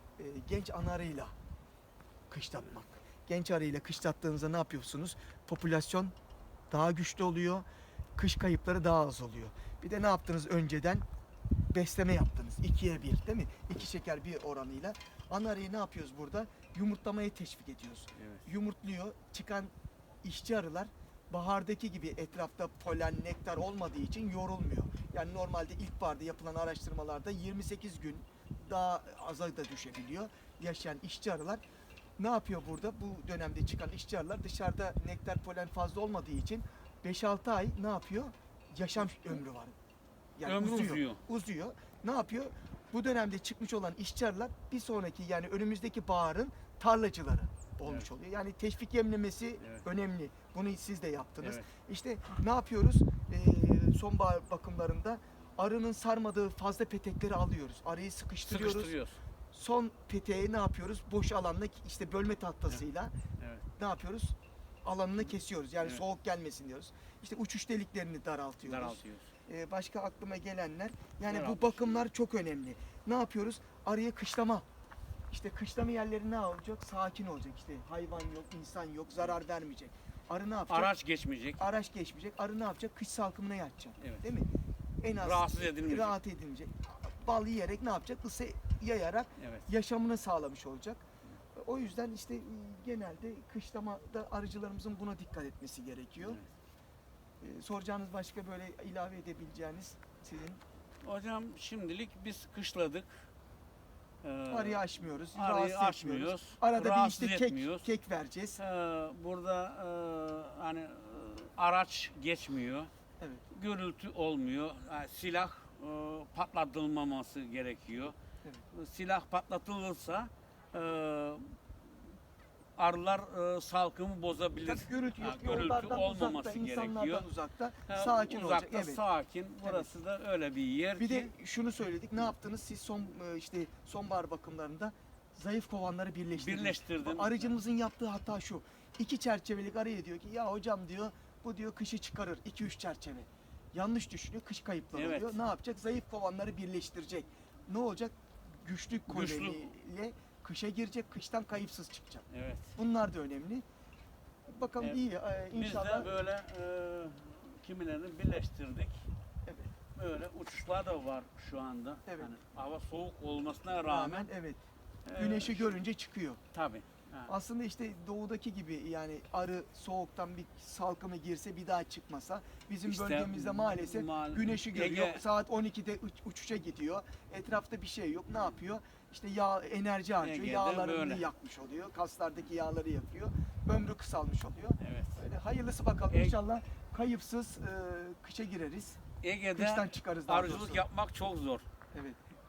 e, genç ana arıyla kışlatmak. Genç arıyla kışlattığınızda ne yapıyorsunuz? Popülasyon daha güçlü oluyor. Kış kayıpları daha az oluyor. Bir de ne yaptınız önceden? Besleme yaptınız. ikiye bir değil mi? İki şeker bir oranıyla. Ana arıyı ne yapıyoruz burada? Yumurtlamaya teşvik ediyoruz Evet. yumurtluyor. Çıkan işçi arılar bahardaki gibi etrafta polen, nektar olmadığı için yorulmuyor. Yani normalde ilkbaharda yapılan araştırmalarda 28 gün daha aza da düşebiliyor yaşayan işçi arılar. Ne yapıyor burada? Bu dönemde çıkan işçi arılar dışarıda nektar, polen fazla olmadığı için 5-6 ay ne yapıyor? Yaşam ömrü var. Ömrü uzuyor. Uzuyor. Ne yapıyor? Bu dönemde çıkmış olan işçi arılar bir sonraki yani önümüzdeki baharın tarlacıları olmuş Evet. oluyor. Yani teşvik yemlemesi Evet. önemli. Bunu siz de yaptınız. Evet. İşte ne yapıyoruz? Ee, sonbahar bakımlarında arının sarmadığı fazla petekleri alıyoruz. Arıyı sıkıştırıyoruz. Sıkıştırıyoruz. Son peteği ne yapıyoruz? Boş alanla işte bölme tahtasıyla Evet. ne yapıyoruz? Alanını kesiyoruz. Yani Evet. soğuk gelmesin diyoruz. İşte uçuş deliklerini daraltıyoruz. Daraltıyoruz. Ee, başka aklıma gelenler yani bu Daraltıyoruz. bakımlar çok önemli. Ne yapıyoruz? Arıya kışlama. İşte kışlama yerleri ne olacak? Sakin olacak. İşte hayvan yok, insan yok, zarar vermeyecek. Arı ne yapacak? Araç geçmeyecek. Araç geçmeyecek. Arı ne yapacak? Kış salkımına yatacak. Evet. Değil mi? En az Rahatsız edilmeyecek. Rahat edilmeyecek. Bal yiyerek ne yapacak? Isı yayarak Evet. yaşamını sağlamış olacak. O yüzden işte e, genelde kışlamada arıcılarımızın buna dikkat etmesi gerekiyor. Evet. Ee, soracağınız başka böyle ilave edebileceğiniz sizin Hocam şimdilik biz kışladık. Ee, arıyı açmıyoruz, arıyı rahatsız etmiyoruz. açmıyoruz. Arada bir işte kek, kek vereceğiz. Ee, burada e, hani e, araç geçmiyor. Evet. Gürültü olmuyor. Yani silah e, patlatılmaması gerekiyor. Evet. Silah patlatılırsa e, arılar e, salkımı bozabilir. Tabii gürültü yok. Ha, gürültü Yollardan olmaması uzakta, gerekiyor. insanlardan uzakta Ha, sakin uzakta, olacak. Evet. sakin. Burası da öyle bir yer Bir ki de şunu söyledik. Ne yaptınız? Siz son e, işte sonbahar bakımlarında zayıf kovanları birleştirdiniz. Birleştirdim. Arıcımızın yaptığı hata şu. İki çerçevelik arıya diyor ki ya hocam diyor bu diyor kışı çıkarır. 2-3 çerçeve. Yanlış düşünüyor. Kış kayıpları Evet. oluyor. Ne yapacak? Zayıf kovanları birleştirecek. Ne olacak? Güçlü. koloniyle kışa girecek. Kıştan kayıpsız çıkacak. evet. Bunlar da önemli. Bakalım Evet. iyi. e, Biz inşallah. de böyle e, kimilerini birleştirdik. Evet. Böyle uçuşlar da var şu anda. Evet. Hani hava soğuk olmasına Rağmen rağmen evet. e, Güneşi görünce çıkıyor. tabii. Aslında işte doğudaki gibi yani arı soğuktan bir salkımı girse bir daha çıkmasa bizim İşte bölgemizde maalesef mal- güneşi görüyor. Ege- Saat 12'de uç- uçuşa gidiyor. Etrafta bir şey yok. Ne yapıyor? İşte yağ enerji harcıyor. Ege'de Yağlarını böyle. yakmış oluyor. Kaslardaki yağları yakıyor. Ömrü kısalmış oluyor. Evet. Öyle hayırlısı bakalım. Ege- İnşallah kayıpsız e, kışa gireriz. Ege'de Kıştan çıkarız daha arıcılık doğrusu. yapmak çok zor. Evet.